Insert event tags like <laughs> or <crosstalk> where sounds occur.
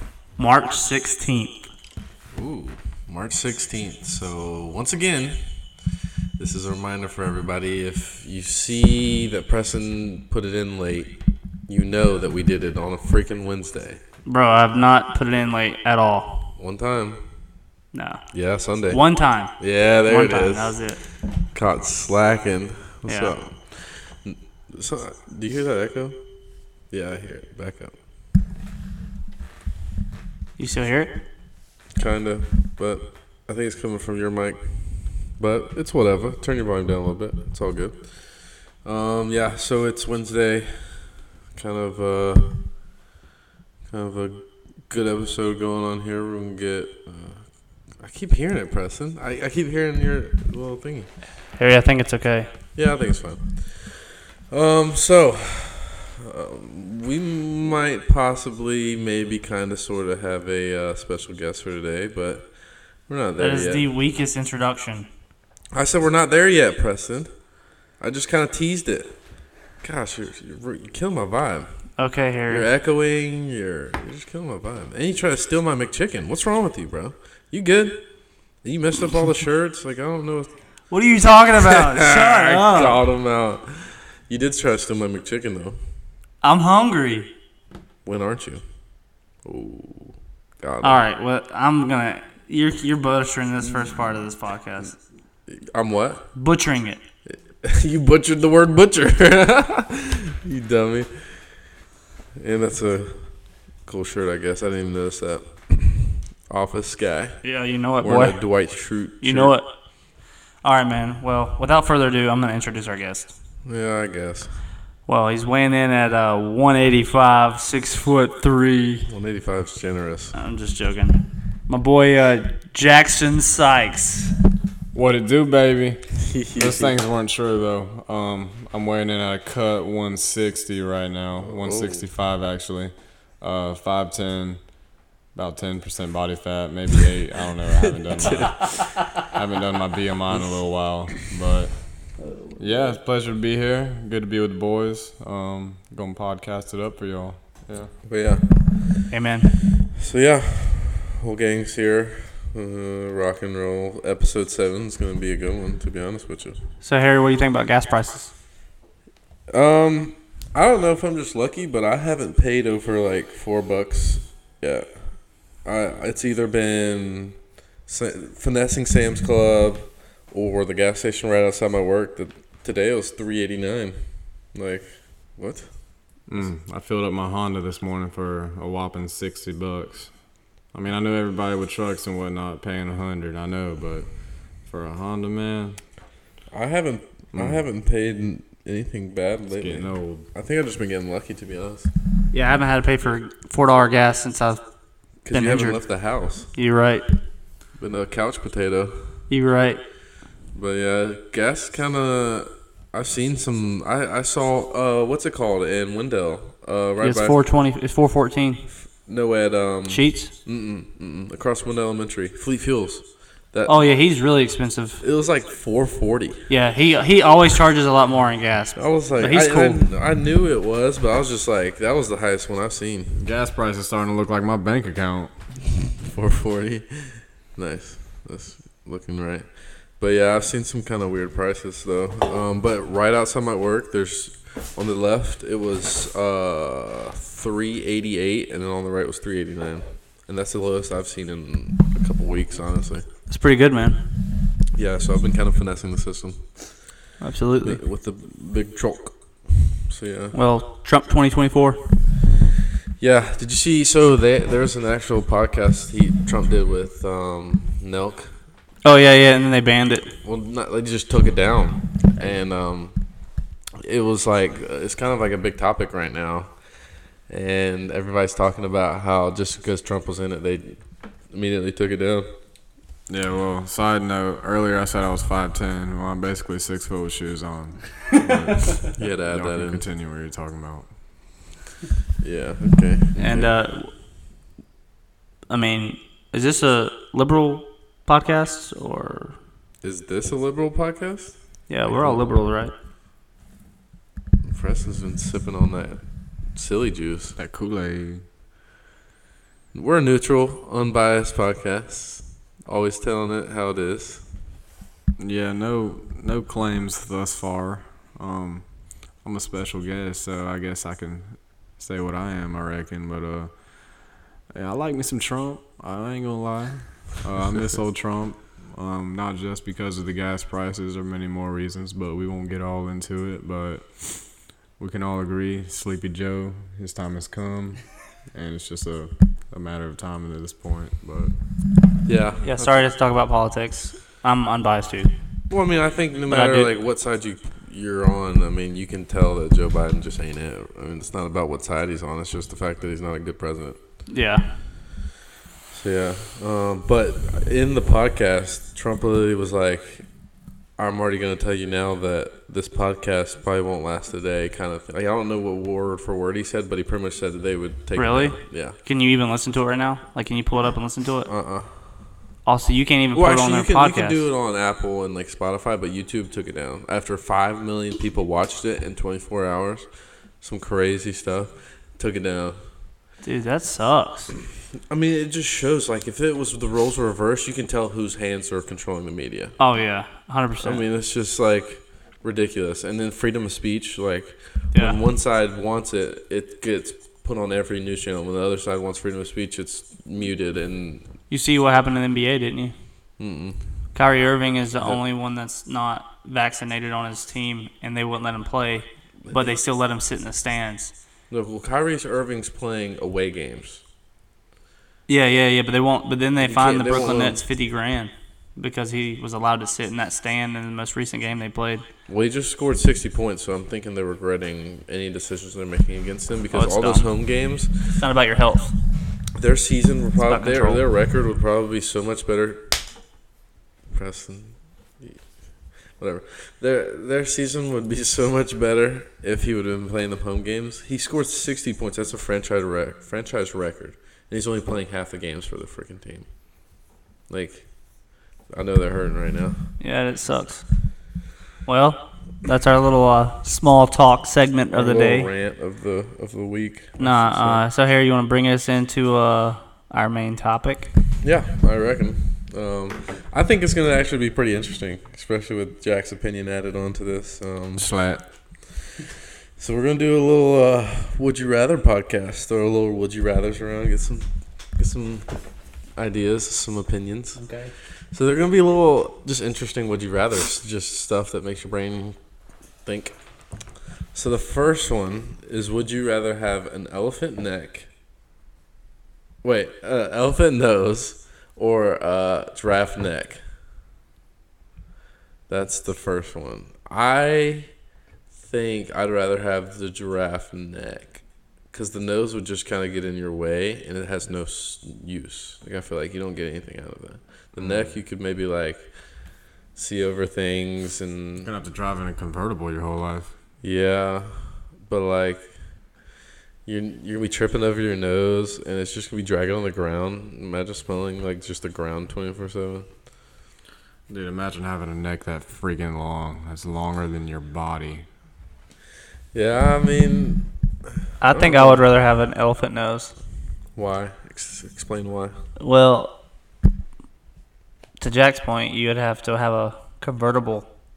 March 16th. Ooh, March 16th. So, once again, this is a reminder for everybody. If you see that Preston put it in late, you know that we did it on a freaking Wednesday. Bro, I've not put it in late at all. One time. No. Yeah, Sunday. One time. Yeah, there One it time. is. That was it. Caught slacking. What's Yeah. up? N- So, do you hear that echo? Yeah, I hear it. Back up. You still hear it? Kinda, but I think it's coming from your mic. But it's whatever. Turn your volume down a little bit. It's all good. Um, yeah, so it's Wednesday. Kind of uh kind of a good episode going on here. We're gonna get. Uh, I keep hearing it, Preston. I, I keep hearing your little thingy. Harry, I think it's okay. Yeah, I think it's fine. Um, so um, we might possibly, maybe, kind of, sort of have a uh, special guest for today, but we're not there that is yet. the weakest introduction. I said we're not there yet, Preston. I just kind of teased it. Gosh, you're, you're, you killing my vibe. Okay, You're Harry. echoing. You're you're just killing my vibe. And you try to steal my McChicken. What's wrong with you, bro? You good? You messed up all the shirts. Like I don't know. What are you talking <laughs> about? Uh, Shut I up. called him out. You did try to steal my McChicken though. I'm hungry. When aren't you? Oh, God. All right, well, I'm going to. You're, you're butchering this first part of this podcast. I'm what? <laughs> Butchering it. you butchered the word butcher. <laughs> you dummy. And that's a cool shirt, I guess. I didn't even notice that. <clears throat> Office guy Yeah, you know what, wearing boy? a Dwight Schrute. You shirt. know what? All right, man. Well, without further ado, I'm going to introduce our guest. Yeah, I guess. Well, he's weighing in at uh, 185, six foot three. 185 is generous. I'm just joking. My boy uh, Jackson Sykes. What it do, baby? Those things weren't true though. Um, I'm weighing in at a cut 160 right now, 165 actually. Uh, 5'10", about 10% body fat, maybe eight. I don't know. I haven't done my, I haven't done my BMI in a little while, but yeah, it's a pleasure to be here. Good to be with the boys. Um, gonna podcast it up for y'all. Yeah. But yeah. Amen. So yeah, whole gang's here. Uh, rock and roll. Episode 7 is going to be a good one, to be honest with you. So, Harry, what do you think about gas prices? Um, I don't know if I'm just lucky, but I haven't paid over like four bucks yet. I it's either been Sa- finessing Sam's Club or the gas station right outside my work. That today it was three eighty nine. Like what? Mm, I filled up my Honda this morning for a whopping sixty bucks. I mean, I know everybody with trucks and whatnot paying a hundred. I know, but for a Honda, man, I haven't I haven't paid anything bad Hmm. it's lately. getting old. I think I've just been getting lucky to be honest. Yeah, I haven't had to pay for four dollar gas since I've. Because Been you haven't injured. left the house. You right. Been a couch potato. You right. But yeah, gas kind of. I've seen some. I I saw. Uh, what's it called in Wendell? Uh, right it's by. four twenty. It's four fourteen. No, at um. Sheets. Mm-mm, mm-mm, across Wendell Elementary, Fleet Fuels. That Oh yeah, he's really expensive. it was like four forty. Yeah, he he always charges a lot more in gas. I was like, But he's I, I, cool. I knew it was, but I was just like, that was the highest one I've seen. Gas price is starting to look like my bank account. Four forty. <laughs> Nice. That's looking right. But yeah, I've seen some kind of weird prices though. Um, but right outside my work, there's on the left it was uh, three eighty eight, and then on the right was three eighty nine, and that's the lowest I've seen in a couple weeks, honestly. It's pretty good, man. Yeah, so I've been kind of finessing the system Absolutely. Big- with the big truck. So yeah, Well, Trump twenty twenty four. yeah. Did you see? So they, there's an actual podcast he Trump did with um, Nelk. Oh yeah, yeah, and then they banned it. Well, not, they just took it down, and um, it was like it's kind of like a big topic right now, and everybody's talking about how just because Trump was in it, they immediately took it down. Yeah. Well, side note. Earlier, I said I was five ten. Well, I'm basically six foot with shoes <laughs> on. But You had to add that y'all can in. continue what you're talking about. Yeah. Okay. And uh, I mean, is this a liberal podcast or Is this a liberal podcast? yeah? We're all liberals, right? Preston's been sipping on that silly juice. That Kool Aid. We're a neutral, unbiased podcast. Always telling it how it is. Yeah, no, no claims thus far. Um, I'm a special guest, so I guess I can say what I am. I reckon, but uh, yeah, I like me some Trump. I ain't gonna lie. Uh, I miss old Trump. Um, not just because of the gas prices or many more reasons, but we won't get all into it. But we can all agree, Sleepy Joe, his time has come, and it's just a, a matter of time at this point. But Yeah. Yeah, sorry to talk about politics. I'm unbiased too. Well, I mean, I think no But I matter did- like what side you you're on, I mean, you can tell that Joe Biden just ain't it. I mean, it's not about what side he's on. It's just the fact that he's not a good president. Yeah. So yeah, um, but in the podcast, Trump literally was like, "I'm already going to tell you now that this podcast probably won't last a day." Kind of. Thing. Like, I don't know what word for word he said, but he pretty much said that they would take. it Really? down. Yeah. Can you even listen to it right now? Like, can you pull it up and listen to it? Uh. uh Also, you can't even Well, put it on actually, their you can, you podcast. can do it on Apple and like Spotify, but YouTube took it down after five million people watched it in 24 hours. Some crazy stuff. Took it down. Dude, that sucks. I mean, it just shows like if it was the roles were reversed, you can tell whose hands are controlling the media. Oh yeah, hundred percent. I mean, it's just like ridiculous. And then freedom of speech, like Yeah. when one side wants it, it gets put on every news channel. When the other side wants freedom of speech, it's muted. And you see what happened in the NBA, didn't you? mm-mm. Kyrie Irving is the only one that's not vaccinated on his team, and they wouldn't let him play, but they still let him sit in the stands. look, well, Kyrie Irving's playing away games. Yeah, yeah, yeah. But they won't. But then they You fined the can't- they won't Brooklyn let him- Nets fifty grand because he was allowed to sit in that stand in the most recent game they played. Well, he just scored 60 points, so I'm thinking they're regretting any decisions they're making against him because Oh, it's all those dumb. home games, It's not about your health. their season would about probably their, control. their record would probably be so much better. Preston, whatever. Their their season would be so much better if he would have been playing the home games. He scored sixty points. That's a franchise rec- franchise record, and he's only playing half the games for the freaking team. Like, I know they're hurting right now. Yeah, it sucks. Well, that's our little uh, small talk segment of the Little day. rant of the of the week. Nah, uh, so Harry, you want to bring us into uh, our main topic? Yeah, I reckon. Um, I think it's going to actually be pretty interesting, especially with Jack's opinion added onto this. Um, slat. so we're going to do a little uh, "Would You Rather" podcast, throw a little "Would You Rather's" around, get some, get some ideas, some opinions. Okay. So they're going to be a little just interesting "Would You Rather's," just stuff that makes your brain think. So the first one is: Would you rather have an elephant neck? Wait, uh, elephant nose or uh, giraffe neck? That's the first one. I think I'd rather have the giraffe neck because the nose would just kind of get in your way and it has no s- use. Like I feel like you don't get anything out of it. The neck you could maybe like see over things and You're gonna have to drive in a convertible your whole life. yeah, but like you're you're gonna be tripping over your nose, and it's just gonna be dragging on the ground. Imagine smelling like just the ground twenty four seven. Dude, imagine having a neck that freaking long. That's longer than your body. Yeah, I mean, I think I would rather have an elephant nose. why? Ex- explain why. Well, to Jack's point, you would have to have a convertible